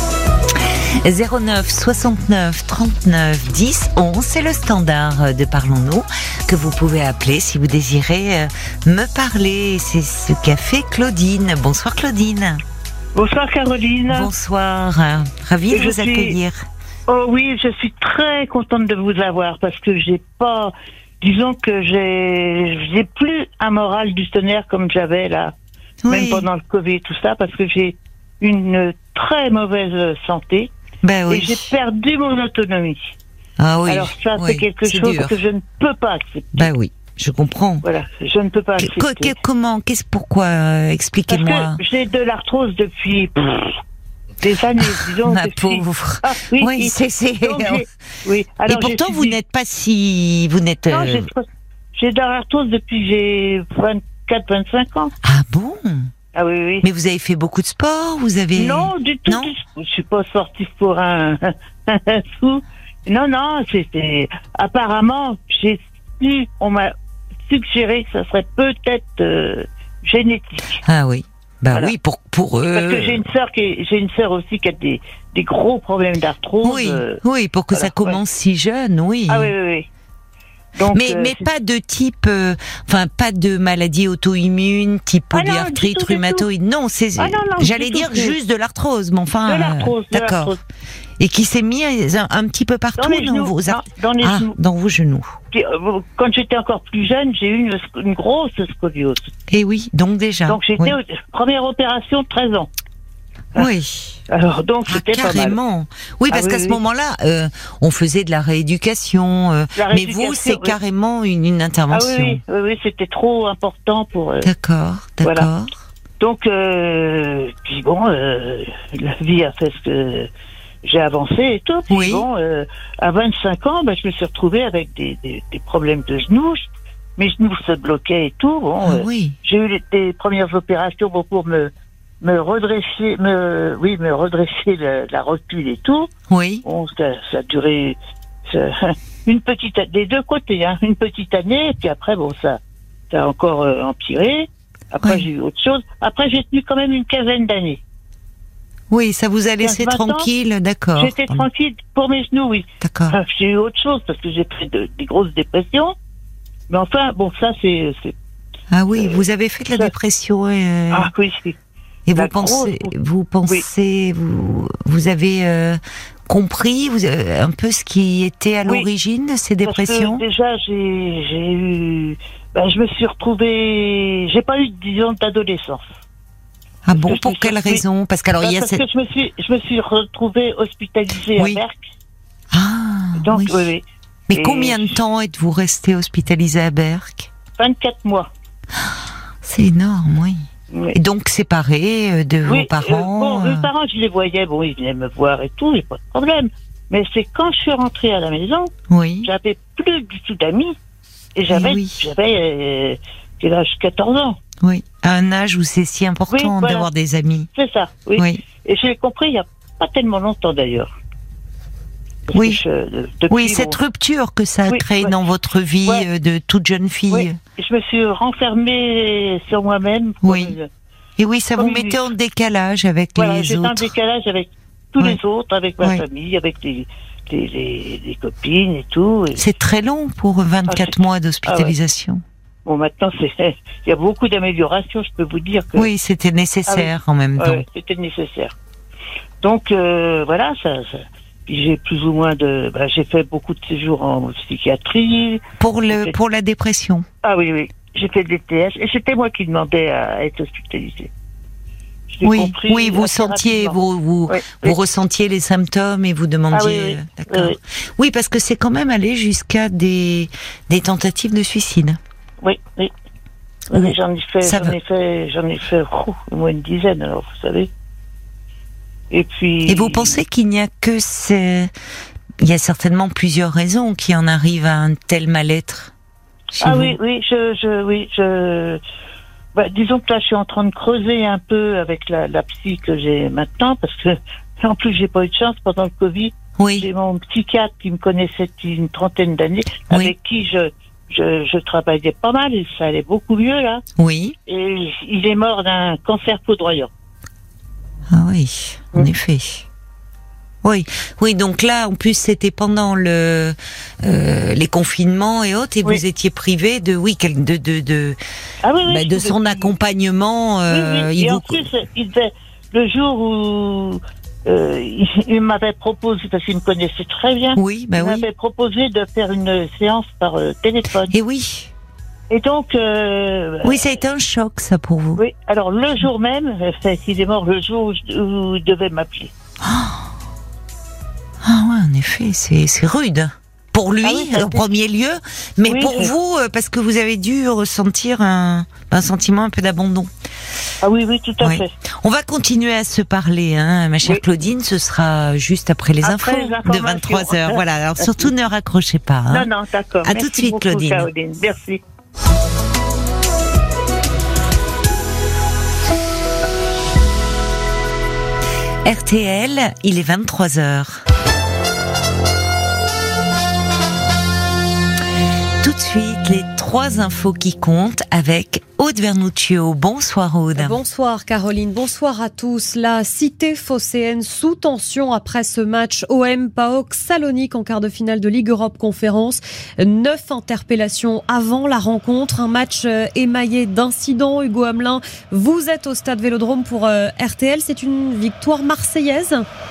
09 69 39 10 11, c'est le standard de Parlons-nous que vous pouvez appeler si vous désirez euh, me parler. C'est ce qu'a fait Claudine. Bonsoir Claudine. Bonsoir Caroline. Bonsoir. Euh, Ravie de Je vous suis- accueillir. Oh oui, je suis très contente de vous avoir parce que j'ai pas, disons que j'ai, j'ai plus un moral du tonnerre comme j'avais là, même Oui. pendant le Covid tout ça, parce que j'ai une très mauvaise santé Ben et j'ai oui. perdu mon autonomie. Ah oui. Alors ça, oui, c'est quelque c'est chose dur. que je ne peux pas accepter. Ben oui, je comprends. Voilà, je ne peux pas Que- que- accepter. que- comment Qu'est-ce pourquoi euh, Ah, Parce Expliquez-moi. que j'ai de l'arthrose depuis pff, des années, disons. Ma depuis- pauvre. Ah, oui, Oui, oui. c'est c'est. Donc, j'ai- Et oui. Alors, j'ai pourtant vous subi- n'êtes pas si vous n'êtes. Non, euh, j'ai trop- j'ai de l'arthrose depuis que j'ai 24, 25 ans. Ah bon Ah oui, oui. Mais vous avez fait beaucoup de sport, vous avez. non, du tout. non. du tout. Je suis pas sportif pour un, un sou. Non, non, c'était. Apparemment, j'ai su, on m'a suggéré que ça serait peut-être euh, génétique. Ah oui. Bah Voilà. oui, pour pour eux. Parce que j'ai une sœur qui, est- j'ai une sœur aussi qui a des, des gros problèmes d'arthrose. Oui, euh. oui, pour que voilà, ça commence si jeune, oui. Ah oui, oui, oui. Donc, Mais euh, mais c'est- pas de type, euh, enfin pas de maladie auto-immune, type Ah non, du polyarthrite, tout, du tout. rhumatoïde. Non, c'est. Ah non, non, du J'allais tout, dire c'est- juste de l'arthrose, mais enfin. de euh, l'arthrose, de D'accord. l'arthrose. Et qui s'est mis un, un petit peu partout Dans les genoux. vos ar- dans- dans les ah, genoux. dans vos genoux. Puis, euh, quand j'étais encore plus jeune, j'ai eu une, une grosse scoliose. Et Eh oui, donc déjà. donc j'étais Ah, oui. Ah, au- première opération 13 ans. Oui. Alors donc Ah, c'était pas mal. carrément. Oui, Ah parce oui, qu'à ce oui. moment-là, euh, on faisait de la rééducation. euh, La mais rééducation, vous, c'est oui. carrément une, une Ah intervention. oui, oui, oui, oui, c'était trop important pour. euh, D'accord, d'accord. Voilà. donc euh, puis bon, euh, la vie a fait ce que j'ai avancé et tout. Puis Oui. bon, euh, à 25 ans, bah, je me suis retrouvée avec des, des, des problèmes de genoux. Mes genoux se bloquaient et tout. Bon, Ah euh, oui. j'ai eu les, des premières opérations bon, pour me me redresser, me oui, me redresser la, la rotule et tout. Oui. Bon, ça, ça a duré ça- une petite a- des deux côtés, hein, une petite année, et puis après bon ça, ça a encore euh, empiré. Après Oui. j'ai eu autre chose. Après j'ai tenu quand même une quinzaine d'années. Oui, ça vous a laissé 15-20 ans, tranquille, d'accord. J'étais tranquille pour mes genoux, oui. D'accord. Enfin, j'ai eu autre chose parce que j'ai pris de- des grosses dépressions. Mais enfin bon ça c'est c'est Ah oui, vous avez fait de la ça- dépression euh, ah oui oui. et vous la pensez, grosse- vous pensez, vous, vous avez euh, compris vous, euh, un peu ce qui était à Oui. l'origine de ces Parce que dépressions. déjà, j'ai j'ai eu. Ben, je me suis retrouvée. J'ai pas eu, disons, d'adolescence. Ah bon, que je pour me quelle suis- raison Parce qu'alors Ben, il y a parce cette que je me suis, je me suis retrouvée hospitalisée Oui. à Berck. ah Donc, oui. oui, oui, Mais Et- combien de temps êtes-vous resté hospitalisé à Berck 24 mois. C'est énorme, oui. Oui. Et donc séparé euh, de Oui, vos euh, parents. bon, euh, mes parents, je les voyais. Bon, ils venaient me voir et tout, j'ai pas de problème. Mais c'est quand je suis rentrée à la maison, euh, oui. j'avais plus du tout d'amis. Et j'avais. Eh oui. J'avais. euh, quel âge 14 ans. Oui. À un âge où c'est si important voilà. d'avoir des amis. C'est ça, oui. Oui. Et je l'ai compris il y a pas tellement longtemps d'ailleurs. Parce Oui. que je- depuis Oui, mon- cette rupture que ça a Oui, créé ouais. dans votre vie Ouais. euh, de toute jeune fille. Oui. je me suis renfermée sur moi-même. comme Oui. une- Et oui, ça Comme vous une mettait en décalage avec Voilà, les j'étais en autres. décalage avec tous Ouais. les autres, avec ma Ouais. famille, avec les, les, les- les copines et tout. Et- C'est très long pour 24 Ah, mois d'hospitalisation. bon, maintenant, c'est, il y a beaucoup d'améliorations, je peux vous dire que Oui, c'était nécessaire en même Ah, ouais, temps. ouais, c'était nécessaire. Donc, euh, voilà, ça. ça- puis j'ai plus ou moins de. bah, j'ai fait beaucoup de séjours en psychiatrie. Pour, le, C'était- pour la dépression. Ah oui, oui. J'ai fait des TH et c'était moi qui demandais à être hospitalisée. Je l'ai Oui, compris oui, vous assez sentiez, rapidement. vous, vous, Oui, vous oui. ressentiez les symptômes et vous demandiez. Ah oui, oui. euh, D'accord. Oui, Oui, parce que c'est quand même allé jusqu'à des, des tentatives de suicide. Oui, oui. Oui. Oui, j'en ai fait, Ça j'en va. ai fait, j'en ai fait oh, au moins une dizaine, alors vous savez. Et puis. Et vous pensez qu'il n'y a que ces. Il y a certainement plusieurs raisons qui en arrivent à un tel mal-être. chez Ah vous. oui, oui, je, je, oui, je. Bah, disons que là, je suis en train de creuser un peu avec la, la psy que j'ai maintenant, parce que en plus, j'ai pas eu de chance pendant le Covid. Oui, J'ai mon psychiatre qui me connaissait depuis une trentaine d'années, Oui. avec qui je, je, je travaillais pas mal, et ça allait beaucoup mieux là. Oui. Et il est mort d'un cancer foudroyant. Ah oui, en Mm. effet. Oui, oui. Donc là, en plus, c'était pendant le euh, les confinements et autres, et Oui. vous étiez privé de oui, quel- de de de, Ah oui, oui, bah, je de suis son depuis- accompagnement. Oui, oui. euh, il Et vous- en plus, il devait- le jour où euh, il, il m'avait proposé, parce qu'il me connaissait très bien, oui, bah il oui. m'avait proposé de faire une séance par euh, téléphone. Et Eh oui, Et donc, euh, oui, ça a été un choc ça pour vous. oui, alors le jour même, euh, c'est qu'il est mort le jour où, je- où il devait m'appeler. Ah ouais, en effet, c'est c'est rude. Pour lui, Ah oui, ça en fait- premier lieu, mais Oui, pour c'est- vous, euh, parce que vous avez dû ressentir un, un sentiment un peu d'abandon. Ah oui, oui, tout à Oui. fait. On va continuer à se parler, hein, ma chère Oui. Claudine. Ce sera juste après les Après les infos de informations. 23 heures. Voilà. Alors surtout ne raccrochez pas. hein. Non, non, d'accord. À tout de Merci suite, beaucoup, Claudine. Caroline. Merci. RTL, il est 23 heures. Tout de suite, les trois infos qui comptent avec Aude Vernuccio. Bonsoir Aude. Bonsoir Caroline, bonsoir à tous. La cité phocéenne sous tension après ce match OM PAOK Salonique en quart de finale de Ligue Europe Conférence. Neuf interpellations avant la rencontre, un match euh, émaillé d'incidents. Hugo Hamelin, vous êtes au stade Vélodrome pour euh, RTL, c'est une victoire marseillaise.